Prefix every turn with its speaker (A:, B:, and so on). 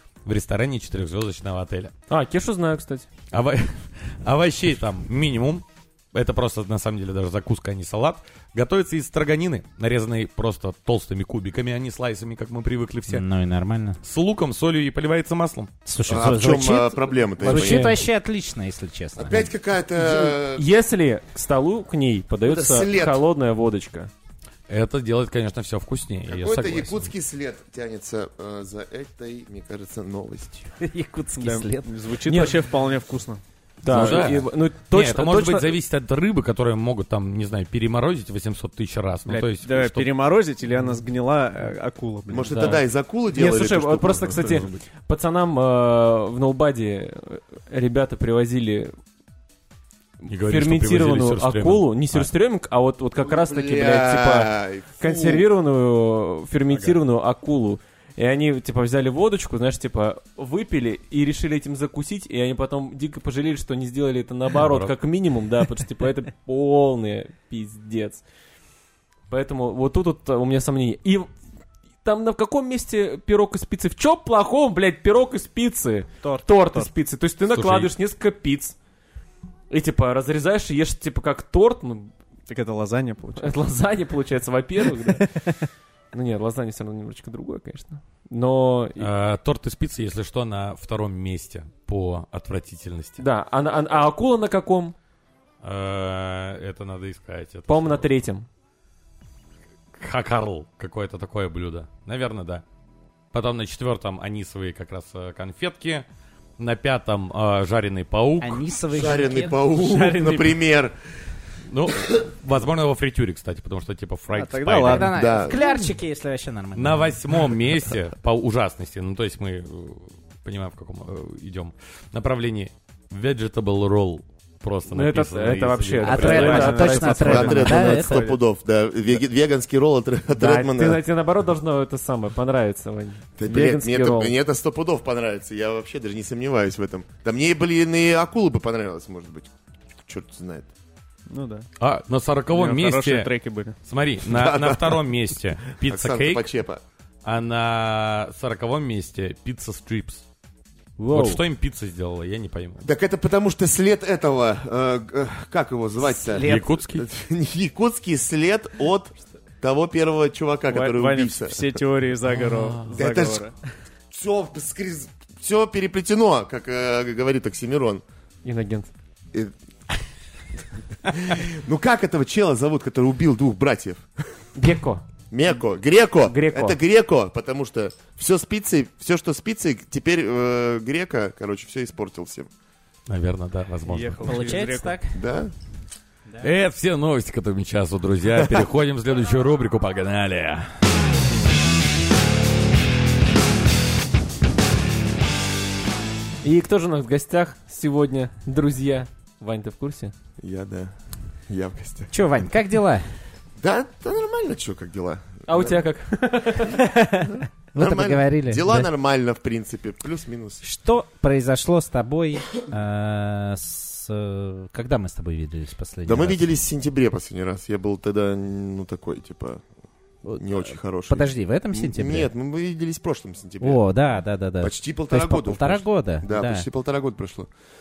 A: в ресторане четырехзвездочного отеля.
B: А, Кешу знаю, кстати.
A: Ово- Овощей там минимум. Это просто, на самом деле, даже закуска, а не салат. Готовится из строганины, нарезанной просто толстыми кубиками, а не слайсами, как мы привыкли все.
C: Ну и нормально.
A: С луком, солью и поливается маслом.
C: Слушай,
D: А в чем а,
C: звучит
D: проблема-то? я не
C: звучит
D: понимаю?
C: вообще отлично, если честно.
D: Опять какая-то...
B: Если к столу к ней подается
D: Э, Это след.
B: холодная водочка.
A: Это делает, конечно, все вкуснее. я
D: Какой-то
A: согласен.
D: якутский след тянется э, за этой, мне кажется, новостью.
C: Якутский
E: Да,
C: след.
E: Звучит
B: Нет.
E: вообще вполне вкусно.
B: Да,
A: Ну да.
B: и- ну,
A: Не,
B: точно,
A: это может
B: точно-
A: быть зависит от рыбы, которые могут там, не знаю, переморозить 800 тысяч раз. Ну,
E: Блядь,
A: то есть,
E: давай
A: чтоб-
E: переморозить, или она сгнила э, акула, блин.
D: Может,
B: Да.
D: это да, из акулы
B: Не,
D: делали?
B: слушай,
D: эту
B: вот
D: штуку?
B: просто, кстати, пацанам э, в Нолбаде э, ребята привозили
A: Не говори, что привозили
B: ферментированную
A: сюрстремин.
B: акулу, не сюрстреминг, а вот, вот как раз таки, блядь, типа
D: Бляй, фу.
B: консервированную, э, ферментированную акулу. И они, типа, взяли водочку, знаешь, типа, выпили и решили этим закусить, и они потом дико пожалели, что не сделали это наоборот,
A: Наоборот.
B: как минимум, да, потому что, типа, это полный пиздец. Поэтому вот тут вот э, у меня сомнения. И там на каком месте пирог из пиццы? В чем плохом, блядь, пирог из пиццы?
E: Торт.
B: Торт, из пиццы. То есть ты
A: Слушай,
B: накладываешь несколько пиц, и, типа, разрезаешь и ешь, типа, как торт, ну,
E: Так это лазанья получается.
B: это лазанья, получается, во-первых, да. Ну нет, лазанья все равно немножечко другое, конечно. Но... и-
A: Э, торт из пиццы, если что, на втором месте по отвратительности.
B: Да, а, на- а- а акула на каком?
A: Э, это надо искать. это
B: По-моему, на
A: слово.
B: третьем.
A: хакарл, какое-то такое блюдо. Наверное, да. Потом на четвертом анисовые как раз э, конфетки. На пятом э, жареный паук.
C: Анисовый
D: Жареный
C: жиркет.
D: паук,
A: Жареный-
D: например.
A: Ну, возможно, во фритюре, кстати, потому что типа фрайт
E: А, тогда ладно.
C: Тогда на-
D: Да.
C: в Клярчике, если вообще нормально.
A: На восьмом месте по ужасности, ну то есть мы э, понимаем, в каком э, идем направлении. Vegetable roll просто
B: Ну, это-
A: написано.
B: это
A: и
B: вообще-
A: забито.
C: От
B: Это
C: Редмана,
B: да,
C: точно от
B: Редмана.
D: От
C: Редмана. Да,
D: Редмана это
C: это-
D: сто пудов, да. Веги- Веганский ролл от Ред- от
B: Да,
D: Редмана.
B: ты- тебе, наоборот, должно это самое понравиться, Вань.
D: Да, блядь,
B: Веганский
D: мне, это,
B: ролл.
D: мне это сто пудов понравится. Я вообще даже не сомневаюсь в этом. Да мне, блин, и акулы бы понравилось, может быть. Черт знает.
E: Ну да.
A: А, на
E: У
A: сороковом
E: него Хорошие
A: месте,
E: треки были.
A: смотри, на, на втором месте пицца
D: Оксана
A: кейк,
D: Пачепа.
A: а на сороковом месте пицца стрипс. Вот что им пицца сделала, я не пойму.
D: Так это потому, что след этого, э, г- э, как его звать-то?
C: След.
A: Якутский?
D: Якутский след от того первого чувака, который
E: Ваня,
D: убийца.
E: все теории
B: А,
E: заговора.
D: Да это ж-
E: заговора.
D: Все, все переплетено, как э, говорит Оксимирон.
B: Инагент.
D: Э, Ну как этого чела зовут, который убил двух братьев?
B: Гекко.
D: Меко, Греко.
B: Греко.
D: Это Греко, потому что все спицы, все, что спицы, теперь э, Грека, короче, все испортил всем.
A: Наверное, да, возможно.
E: Ехал через
C: Получается
E: реку.
C: так?
D: Да? Э,
A: Это все новости к этому часу, друзья. Переходим в следующую рубрику. Погнали.
B: И кто же у нас в гостях сегодня, друзья? Вань, ты в курсе?
D: Я, да. Я в гостях.
C: Че, Вань, как дела?
D: Да, да нормально, что, как дела?
B: А у
D: Да.
B: тебя как?
C: Мы-то
D: Нормально.
C: поговорили.
D: Дела
C: да?
D: нормально, в принципе, плюс-минус.
C: Что произошло с тобой, э, с, э, когда мы с тобой виделись последний
D: Да мы
C: раз?
D: виделись в сентябре последний раз. Я был тогда, ну, такой, типа, не очень хороший.
C: Подожди, э, в этом сентябре?
D: Нет, мы виделись в прошлом сентябре.
C: О, да, да, да, да.
D: Почти
C: То
D: полтора
C: есть по-
D: года. уж
C: полтора
D: прошло.
C: года.
D: Да, почти полтора года прошло.